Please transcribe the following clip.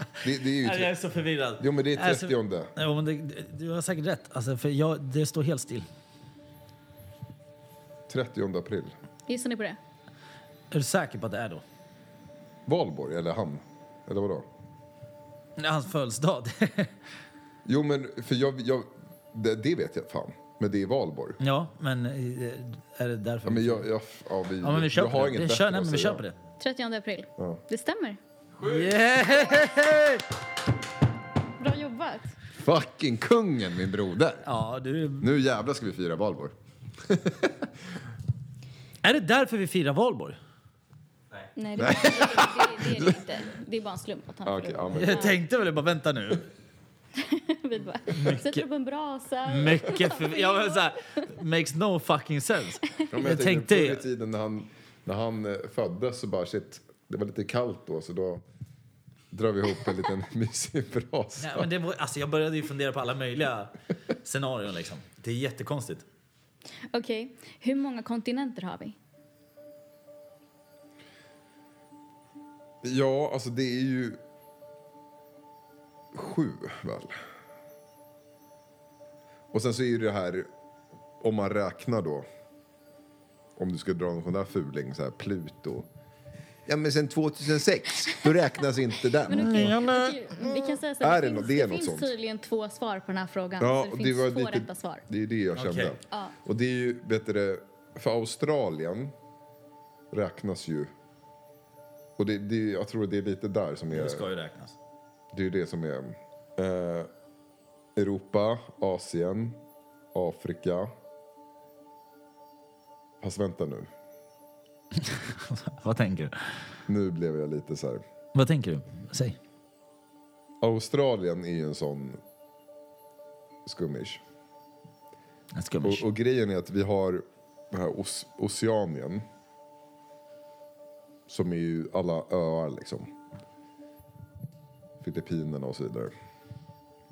Det, det är Nej, ju... Jag Tre... är så förvirrad. Jo, men det är Alltså, 30. Jo, men det, du har säkert rätt. Alltså, för jag, det står helt still. 30 april. Gissar ni på det? Är du säker på att det är då? Valborg, eller han? Eller vadå? Det är Hans födelsedag. Jo, men för jag... jag det, det vet jag fan. Men det är Valborg. ja, men eh, är det därför? Ja, men jag... jag ja, vi, Ja, men vi jag köper har det. inget Vi bättre kör, nej, att men vi säga. köper det. 30 april. Ja. Det stämmer. Yeah! Bra jobbat. Fucking kungen, min broder! Ja, du... Nu jävlar ska vi fira Valborg. Är det därför vi firar Valborg? Nej, det, det, det, det är det inte. Det är bara en slump att han Ah, okej, förlorade. ja, men, Jag tänkte väl bara vänta nu. Vi bara sätter upp en brasa. Mycket för... Jag var så här, makes no fucking sense. ja, men jag jag tänkte- tänkte... Förr i tiden när han, när han eh, föddes så bara shit, det var lite kallt då så då drar vi ihop en liten mysig brasa. Nej, men det var, alltså, jag började ju fundera på alla möjliga scenarion liksom. Det är jättekonstigt. Okej, hur många kontinenter har vi? Ja, alltså det är ju sju väl? Och sen så är ju det här, om man räknar då, om du ska dra någon sån där fuling, så här Pluto. Ja men sen 2006, då räknas inte den. Okej, Vi kan säga så Mm, Är det finns, nå- det är något finns sånt. tydligen två svar på den här frågan. Ja, så det och finns två lite- rätta svar. Det är det jag kände. Okej. Ja. Och det är ju, vet du det, för Australien räknas ju, och det, det, jag tror det är lite där som är... Det ska ju räknas. Det är ju det som är eh, Europa, Asien, Afrika. Fast vänta nu. Vad tänker du? Nu blev jag lite så här. Vad tänker du? Säg. Australien är ju en sån skummish. En skummish. Och, och grejen är att vi har den här Os- Oceanien. Som är ju alla öar liksom. Filippinerna och så vidare.